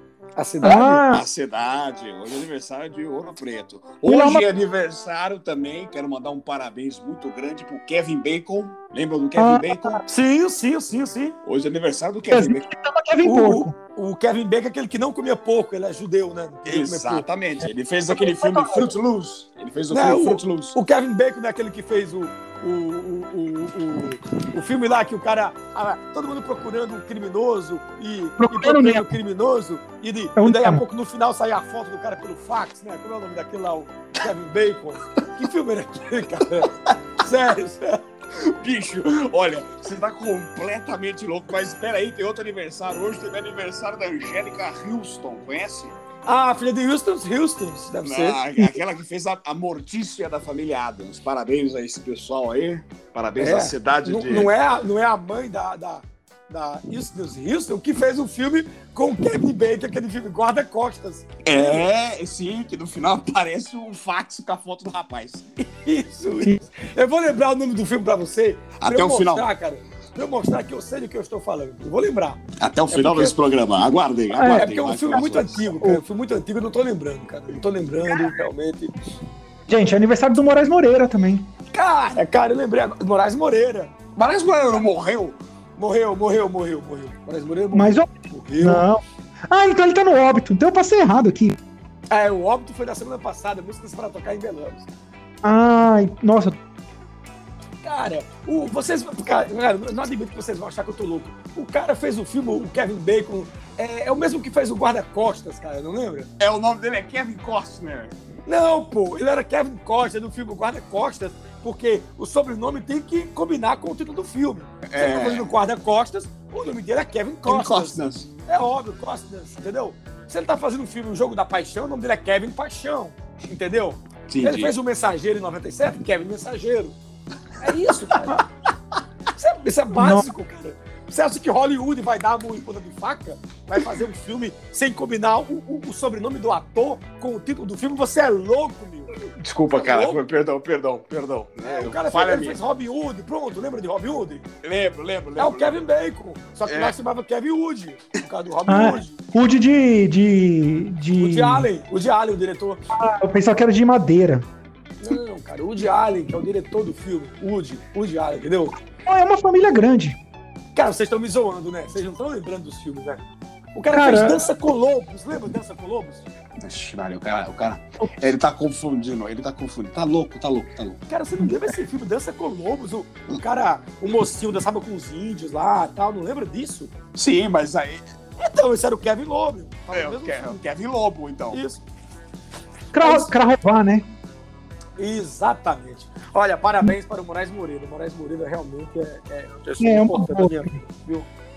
A cidade? Ah, A cidade, hoje é aniversário de Ouro Preto. Hoje é aniversário também, quero mandar um parabéns muito grande pro Kevin Bacon. Lembra do Kevin Ah. Bacon? Sim, sim, sim, sim. Hoje é aniversário do Kevin Bacon. Kevin. O, o Kevin Bacon é aquele que não comia pouco, ele é judeu, né? Pouco. Exatamente, ele fez aquele filme Fruit Loose. Ele fez o Não, filme o- Fruit Loose. O Kevin Bacon é aquele que fez o, o, o, o, o, o filme lá que o cara. ah, todo mundo procurando um criminoso e, Procurando Nemo. um criminoso. E, de, É um e daí a pouco no final saía a foto do cara pelo fax, né? Como é o nome daquele lá? O Kevin Bacon. que filme era aquele, cara? Sério, sério. Bicho, olha, você tá completamente louco, mas espera aí, tem outro aniversário. Hoje teve aniversário da Angélica Houston, conhece? Ah, filha de Houston, Houston, deve ser. Ah, aquela que fez a, a mortícia da família Adams. Parabéns a esse pessoal aí. Parabéns É, à cidade Não, de. não é, a- não é a mãe da, da, da Houston, Houston que fez o filme com o Kevin Bacon, aquele filme Guarda-Costas. É, sim, que no final aparece um fax com a foto do rapaz. Isso, isso. Eu vou lembrar o nome do filme pra você. pra Até eu o final. mostrar, cara. Pra eu mostrar que eu sei do que eu estou falando. Eu vou lembrar. Até o final porque- desse programa. Aguardem, É, aguardem. porque é um filme muito antigo, cara. É um filme muito antigo, eu não tô lembrando, cara. Não tô lembrando, realmente. Gente, é aniversário do Moraes Moreira também. Cara, cara, eu lembrei agora. Moraes Moreira. Moraes Moreira não morreu? Morreu, morreu, morreu, morreu. Moraes Moreira morreu. Mas eu. morreu. Não. Ah, então ele tá no óbito. Então eu passei errado aqui. É, o óbito foi na semana passada, músicas para tocar em Belamos. Ai, nossa. Cara, o, vocês. Cara, não admito que vocês vão achar que eu tô louco. O cara fez o filme, o Kevin Bacon, é, é o mesmo que fez o Guarda-Costas, cara, não lembra? É, o nome dele é Kevin Costner. Não, pô, ele era Kevin Costa do filme Guarda-Costas, porque o sobrenome tem que combinar com o título do filme. Se ele tá É. fazendo Guarda-Costas, o nome dele é Kevin Kevin Costas. É óbvio, Costas, entendeu? Se ele tá fazendo um filme, um jogo da paixão, o nome dele é Kevin Paixão, entendeu? Ele Entendi. fez o Mensageiro em 97, Kevin Mensageiro. É isso, cara. Isso é, isso é básico, cara. Você acha que Hollywood vai dar uma ponta de faca? Vai fazer um filme sem combinar o, o- o sobrenome do ator com o título do filme? Você é louco, meu. Desculpa, cara. Alô? Perdão, perdão, perdão. É, o cara fez, fez Robin Hood, pronto, lembra de Robin Hood? Lembro, lembro, lembro. É o Kevin Bacon. Só que É. lá se chamava Kevin Wood, por causa do Robin Ah, Hood. Woody de. de, de... O de Allen, o de Allen, o diretor. Ah, eu pensava que era de madeira. Não, cara, o Woody Allen, que é o diretor do filme. Woody, Woody Allen, entendeu? É uma família grande. Cara, vocês estão me zoando, né? Vocês não estão lembrando dos filmes, né? O cara, Cara- fez Dança com Lobos, lembra Dança com Lobos? Ixi, Maria, o cara, o cara. Ele tá confundindo, ele tá confundindo. Tá louco, tá louco, tá louco. Cara, você não lembra esse filme Dança com Lobos? O, o cara, o mocinho dançava com os índios lá e tal, não lembra disso? Sim, mas aí. Então, esse era o Kevin Lobo. Tava É no o mesmo Ke- filme. o Kevin Lobo, então. Isso, Cra Crahová, né? Exatamente. Olha, parabéns para o Moraes Moreira. O Moraes Moreira realmente é, é, é, É, um importante bom. na minha vida, viu?